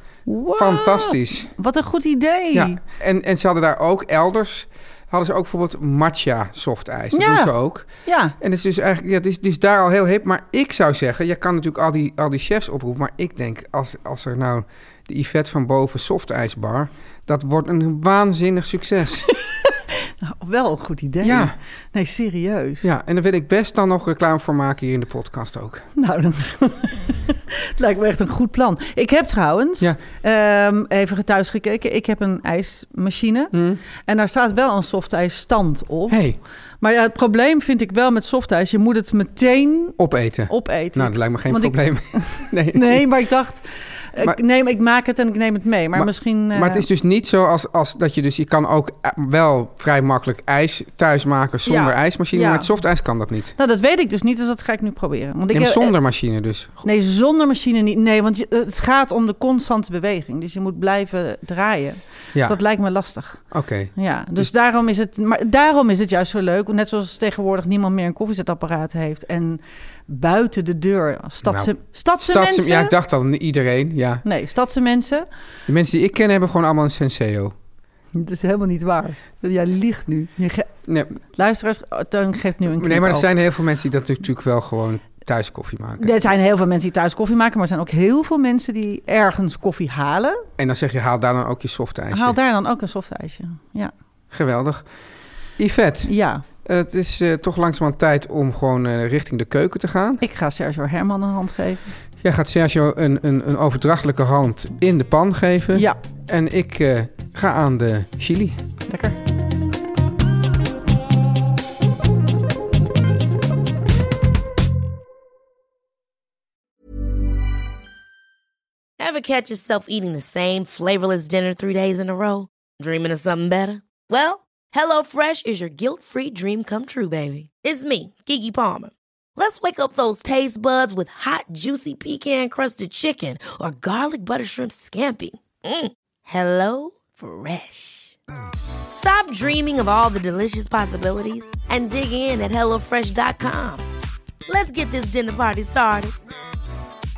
Wow, Fantastisch. Wat een goed idee. Ja. En, en ze hadden daar ook elders... hadden ze ook bijvoorbeeld matcha soft ijs. Dat Ja. doen ze ook. ja. En het is dus eigenlijk, ja, het is, het is daar al heel hip. Maar ik zou zeggen, je kan natuurlijk al die, al die chefs oproepen. Maar ik denk, als, als er nou de Yvette van boven soft ijsbar, dat wordt een waanzinnig succes. Nou, wel een goed idee. Ja. Nee, serieus. Ja, en daar wil ik best dan nog reclame voor maken hier in de podcast ook. Nou, dan... het lijkt me echt een goed plan. Ik heb trouwens Ja. ehm, even thuis gekeken. Ik heb een ijsmachine. En daar staat wel een softijsstand op. Mm. hey, Maar ja, het probleem vind ik wel met softijs. Je moet het meteen opeten. opeten. Nou, dat lijkt me geen Want ik- probleem. nee. Nee, nou maar ik dacht, ik, Maar- neem, ik maak het en ik neem het mee. Maar, Maar- misschien... eh, Maar het is dus niet zo als, als dat je dus... Je kan ook eh, wel vrij makkelijk ijs thuis maken zonder Ja. ijsmachine. Ja. Maar met softijs kan dat niet. Nou, dat weet ik dus niet, dus dat ga ik nu proberen. Want ik Neem heb- zonder machine dus. eh, Nee, zonder machine niet. Nee, want je- het gaat om de constante beweging. Dus je moet blijven draaien. Ja, Dat lijkt me lastig. oké. Ja, dus, daarom, is het, maar daarom is het juist zo leuk. Net zoals tegenwoordig niemand meer een koffiezetapparaat heeft. En buiten de deur, stadse, Nou, stadse, Stadsem- mensen... ja, ik dacht al, iedereen. Ja. Nee, stadse mensen. De mensen die ik ken hebben gewoon allemaal een senseo. Dat is helemaal niet waar. Jij liegt nu. Je ge- Nee, Luisteraars, oh, Teun geeft nu een nee, maar er knipoog. zijn heel veel mensen die dat natuurlijk wel gewoon thuis koffie maken. Er zijn heel veel mensen die thuis koffie maken, maar er zijn ook heel veel mensen die ergens koffie halen. En dan zeg je, haal daar dan ook je softijsje. Haal daar dan ook een softijsje. Ja. Geweldig. Yvette, ja, eh, het is eh, toch langzamerhand tijd om gewoon eh, richting de keuken te gaan. ik ga Sergio Herman een hand geven. Jij gaat Sergio een, een, een overdrachtelijke hand in de pan geven. Ja, En ik eh, ga aan de chili. lekker. Ever catch yourself eating the same flavorless dinner three days in a row? Dreaming of something better? Well, HelloFresh is your guilt free dream come true, baby. It's me, Kiki Palmer. Let's wake up those taste buds with hot, juicy pecan crusted chicken or garlic butter shrimp scampi. Mm. Hello Fresh. Stop dreaming of all the delicious possibilities and dig in at HelloFresh.com. Let's get this dinner party started.